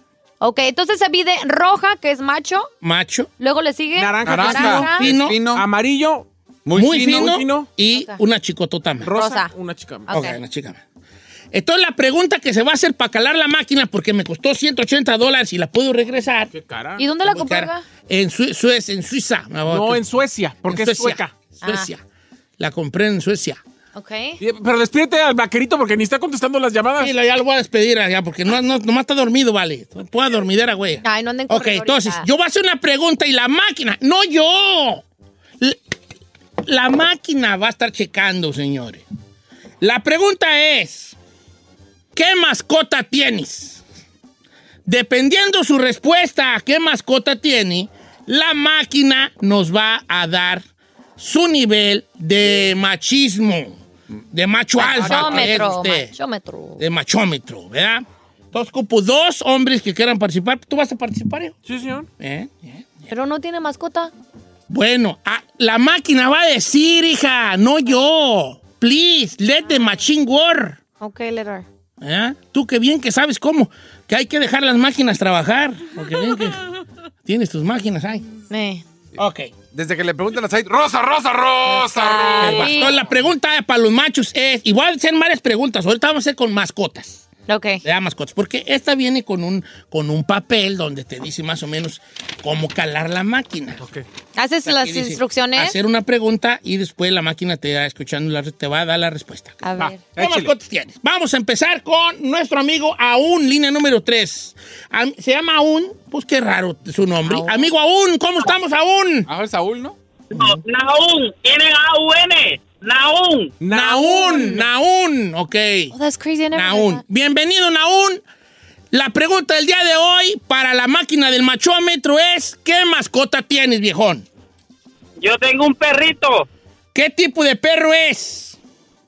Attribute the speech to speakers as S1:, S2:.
S1: Ok, entonces se pide roja, que es macho.
S2: Macho,
S1: Luego le sigue
S3: Naranja,
S4: Naranja,
S1: naranja,
S2: fino,
S4: fino,
S3: Amarillo,
S2: muy, fino,
S3: muy fino.
S2: y
S1: Ok.
S2: una chicotota más.
S3: rosa,
S1: Rosa.
S3: una chica.
S4: Ah.
S1: Ok.
S2: Ok, una chica más. Entonces la pregunta que se va a hacer para calar la máquina, porque me costó 180 dólares y la puedo regresar.
S3: Qué cara.
S1: ¿Y dónde la compró?
S2: Cara. En, Sue- Suez- en Suiza.
S3: No, en Suecia, porque es sueca.
S2: Suecia. La compré en Suecia.
S1: Ok.
S3: Y- Pero despídete al vaquerito porque ni está contestando las llamadas.
S2: Sí, la- ya lo voy a despedir allá, porque no, no, nomás está dormido, vale. Puedo dormidera, güey.
S1: Ay, no anden
S2: Ok,
S1: corriendo
S2: entonces,
S1: ahorita.
S2: yo voy a hacer una pregunta y la máquina, no yo. L- La, máquina va a estar checando, señores. La pregunta es, ¿qué mascota tienes? Dependiendo su respuesta a qué mascota tiene, la máquina nos va a dar su nivel de machismo, de macho alfa. que es
S1: Machómetro.
S2: usted
S1: Machómetro.
S2: de machómetro, ¿verdad? Entonces cupo dos hombres que quieran participar. ¿Tú vas a participar, hijo?
S3: Sí, señor.
S2: ¿Eh? ¿Eh?
S1: Pero no tiene mascota.
S2: Bueno, ah, la máquina va a decir, hija, no yo. Please, let the machine work.
S1: Ok, letter.
S2: ¿Eh? Tú qué bien que sabes cómo, que hay que dejar las máquinas trabajar. Porque bien que tienes tus máquinas ahí.
S1: Eh.
S2: Ok.
S4: Desde que le preguntan a Said, Rosa, Rosa, Rosa,
S1: Ay.
S4: Rosa.
S2: Entonces, la pregunta eh, para los machos es, y voy a hacer varias preguntas, ahorita vamos a hacer con mascotas.
S1: Ok.
S2: Le da mascotas. Porque esta viene con un, con un papel donde te dice más o menos cómo calar la máquina.
S1: ¿Haces las
S2: Aquí dice,
S1: instrucciones?
S2: Hacer una pregunta y después la máquina te va escuchando, la, te va a dar la respuesta.
S1: A ver.
S2: ¿Qué mascotas tienes? Vamos a empezar con nuestro amigo Aún, línea número 3. Se llama Aún, pues qué raro su nombre. Amigo Aún, ¿cómo estamos Aún?
S4: A ver, Saúl, ¿no?
S5: Naun, N-A-U-N, Naun.
S2: Naún, Naún, ok.
S1: Oh, that's crazy. I never heard
S2: Naún.
S1: that.
S2: Bienvenido, Naún. La pregunta del día de hoy para la máquina del machómetro es: ¿Qué mascota tienes, viejón?
S5: Yo tengo un perrito.
S2: ¿Qué tipo de perro es?